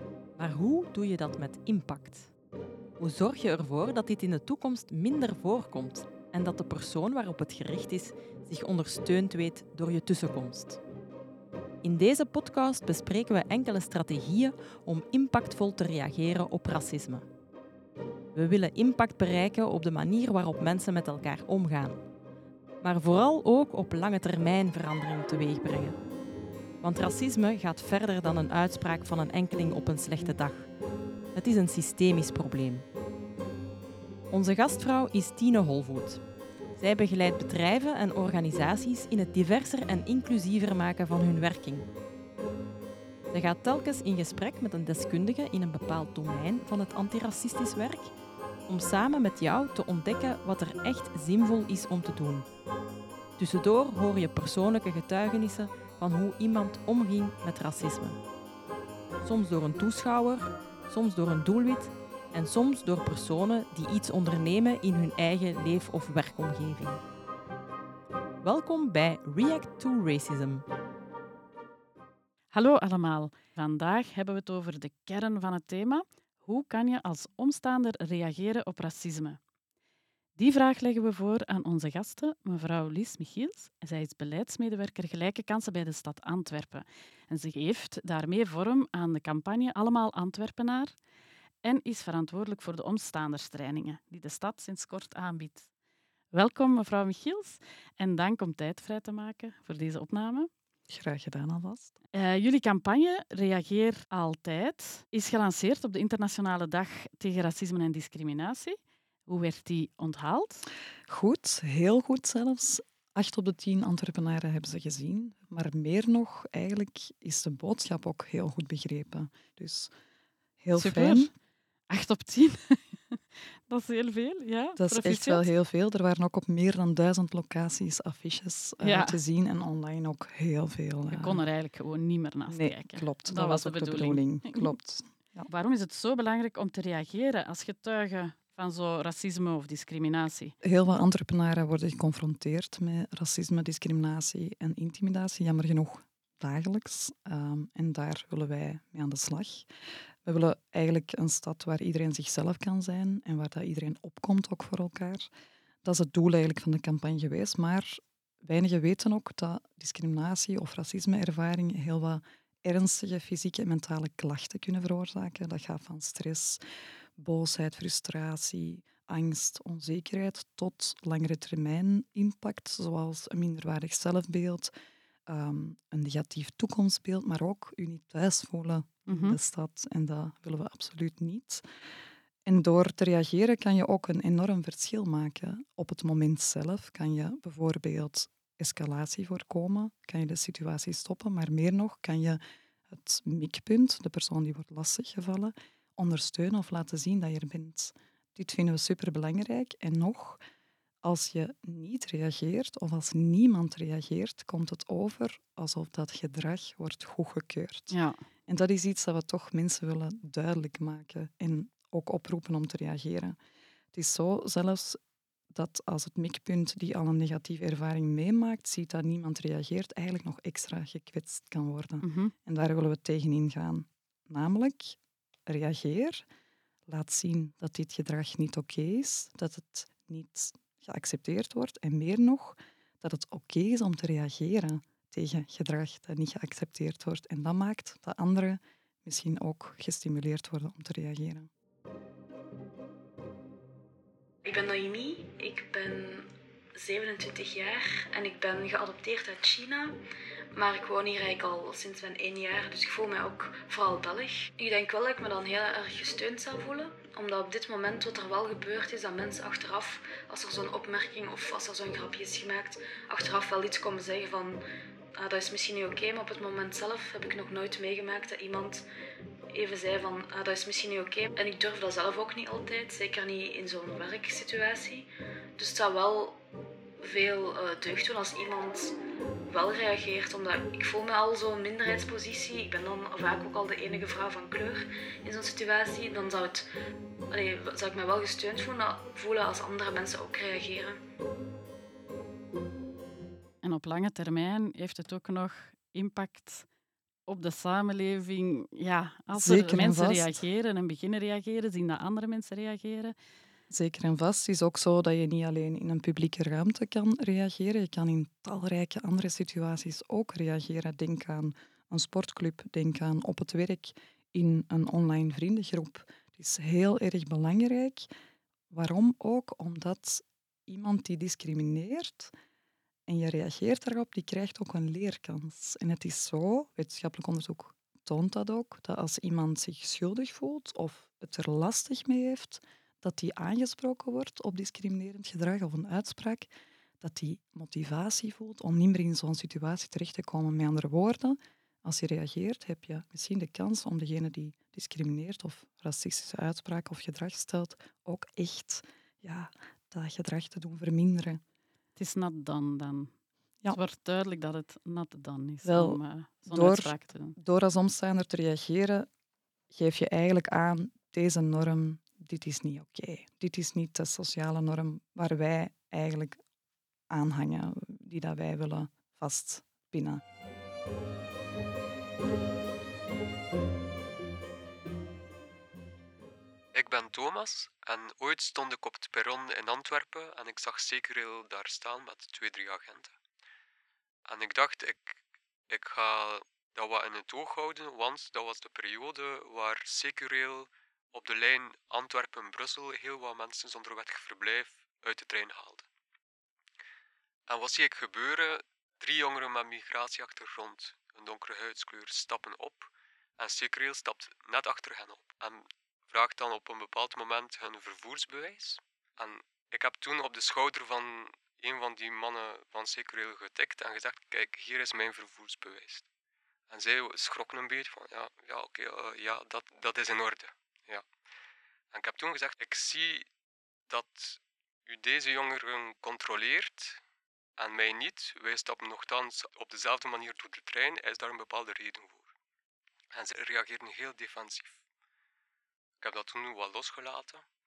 Maar hoe doe je dat met impact? Hoe zorg je ervoor dat dit in de toekomst minder voorkomt en dat de persoon waarop het gericht is zich ondersteund weet door je tussenkomst? In deze podcast bespreken we enkele strategieën om impactvol te reageren op racisme. We willen impact bereiken op de manier waarop mensen met elkaar omgaan, maar vooral ook op lange termijn verandering teweegbrengen. Want racisme gaat verder dan een uitspraak van een enkeling op een slechte dag. Het is een systemisch probleem. Onze gastvrouw is Tine Holvoet. Zij begeleidt bedrijven en organisaties in het diverser en inclusiever maken van hun werking. Zij gaat telkens in gesprek met een deskundige in een bepaald domein van het antiracistisch werk om samen met jou te ontdekken wat er echt zinvol is om te doen. Tussendoor hoor je persoonlijke getuigenissen van hoe iemand omging met racisme. Soms door een toeschouwer, soms door een doelwit en soms door personen die iets ondernemen in hun eigen leef- of werkomgeving. Welkom bij React to Racism. Hallo allemaal. Vandaag hebben we het over de kern van het thema. Hoe kan je als omstaander reageren op racisme? Die vraag leggen we voor aan onze gasten, mevrouw Lies Michiels. Zij is beleidsmedewerker Gelijke Kansen bij de stad Antwerpen. En ze geeft daarmee vorm aan de campagne Allemaal Antwerpenaar en is verantwoordelijk voor de omstaanderstrainingen die de stad sinds kort aanbiedt. Welkom, mevrouw Michiels, en dank om tijd vrij te maken voor deze opname. Graag gedaan alvast. Uh, jullie campagne Reageer Altijd is gelanceerd op de Internationale Dag tegen Racisme en Discriminatie. Hoe werd die onthaald? Goed, heel goed zelfs. Acht op de tien Antwerpenaren hebben ze gezien. Maar meer nog, eigenlijk is de boodschap ook heel goed begrepen. Dus heel Super. fijn. Acht op tien. dat is heel veel, ja. Dat is echt wel heel veel. Er waren ook op meer dan duizend locaties affiches uh, Ja. te zien en online ook heel veel. Je uh, kon er eigenlijk gewoon niet meer naast Nee, kijken. klopt. Dat, Dat, was de ook de bedoeling. bedoeling. Klopt. Waarom is het zo belangrijk om te reageren als getuige van zo racisme of discriminatie? Heel wat Antwerpenaren worden geconfronteerd met racisme, discriminatie en intimidatie, jammer genoeg dagelijks. Ehm, en daar willen wij mee aan de slag. We willen eigenlijk een stad waar iedereen zichzelf kan zijn en waar dat iedereen opkomt ook voor elkaar. Dat is het doel eigenlijk van de campagne geweest. Maar weinigen weten ook dat discriminatie of racisme-ervaringen heel wat ernstige fysieke en mentale klachten kunnen veroorzaken. Dat gaat van stress, boosheid, frustratie, angst, onzekerheid tot langere termijn impact, zoals een minderwaardig zelfbeeld, ehm, een negatief toekomstbeeld, maar ook je niet thuis voelen Mhm. in de stad. En dat willen we absoluut niet. En door te reageren kan je ook een enorm verschil maken. Op het moment zelf kan je bijvoorbeeld escalatie voorkomen, kan je de situatie stoppen, maar meer nog kan je het mikpunt, de persoon die wordt lastiggevallen, ondersteunen of laten zien dat je er bent. Dit vinden we superbelangrijk. En nog, als je niet reageert of als niemand reageert, komt het over alsof dat gedrag wordt goedgekeurd. Ja. En dat is iets dat we toch mensen willen duidelijk maken en ook oproepen om te reageren. Het is zo zelfs dat als het mikpunt die al een negatieve ervaring meemaakt, ziet dat niemand reageert, eigenlijk nog extra gekwetst kan worden. Mhm. En daar willen we tegen ingaan. Namelijk, reageer, laat zien dat dit gedrag niet oké is, dat het niet geaccepteerd wordt en meer nog, dat het oké is om te reageren tegen gedrag dat niet geaccepteerd wordt. En dat maakt dat anderen misschien ook gestimuleerd worden om te reageren. Ik ben Naomi, ik ben 27 jaar en ik ben geadopteerd uit China. Maar ik woon hier eigenlijk al sinds mijn één jaar, dus ik voel mij ook vooral Belg. Ik denk wel dat ik me dan heel erg gesteund zou voelen. Omdat op dit moment wat er wel gebeurd is, dat mensen achteraf, als er zo'n opmerking of als er zo'n grapje is gemaakt, achteraf wel iets komen zeggen van ah, dat is misschien niet oké, maar op het moment zelf heb ik nog nooit meegemaakt dat iemand even zei van ah, dat is misschien niet oké. En ik durf dat zelf ook niet altijd, zeker niet in zo'n werksituatie. Dus het zou wel veel eh, deugd doen als iemand wel reageert, omdat ik voel me al zo'n minderheidspositie. Ik ben dan vaak ook al de enige vrouw van kleur in zo'n situatie. Dan zou, het, allee, zou ik me wel gesteund voelen, voelen als andere mensen ook reageren. En op lange termijn heeft het ook nog impact op de samenleving, ja, als Zeker er en mensen reageren en beginnen reageren, zien dat andere mensen reageren. Zeker en vast. Het is ook zo dat je niet alleen in een publieke ruimte kan reageren. Je kan in talrijke andere situaties ook reageren. Denk aan een sportclub, denk aan op het werk, in een online vriendengroep. Het is heel erg belangrijk. Waarom ook? Omdat iemand die discrimineert en je reageert daarop, die krijgt ook een leerkans. En het is zo, wetenschappelijk onderzoek toont dat ook, dat als iemand zich schuldig voelt of het er lastig mee heeft, dat die aangesproken wordt op discriminerend gedrag of een uitspraak, dat die motivatie voelt om niet meer in zo'n situatie terecht te komen. Met andere woorden, als je reageert, heb je misschien de kans om degene die discrimineert of racistische uitspraken of gedrag stelt, ook echt ja, dat gedrag te doen verminderen. Het is nat dan dan. Ja. Het wordt duidelijk dat het nat dan is Wel, om eh, zo'n door- uitspraak te doen. Door als omstaander te reageren, geef je eigenlijk aan, deze norm, dit is niet oké. Dit is niet de sociale norm waar wij eigenlijk aan hangen, die dat wij willen vastpinnen. Ik ben Thomas en ooit stond ik op het perron in Antwerpen en ik zag Secureel daar staan met twee, drie agenten. En ik dacht, ik, ik ga dat wat in het oog houden, want dat was de periode waar Secureel op de lijn Antwerpen-Brussel heel wat mensen zonder wettig verblijf uit de trein haalde. En wat zie ik gebeuren? Drie jongeren met migratieachtergrond, een donkere huidskleur, stappen op en Secureel stapt net achter hen op. En vraagt dan op een bepaald moment hun vervoersbewijs. En ik heb toen op de schouder van een van die mannen van Secureel getikt en gezegd, kijk, hier is mijn vervoersbewijs. En zij schrokken een beetje van, ja, ja oké, eh, ja, dat, dat is in orde. En ik heb toen gezegd, ik zie dat u deze jongeren controleert en mij niet. Wij stappen nogthans op dezelfde manier door de trein. Is daar een bepaalde reden voor? En ze reageerden heel defensief. Ik heb dat toen wat losgelaten.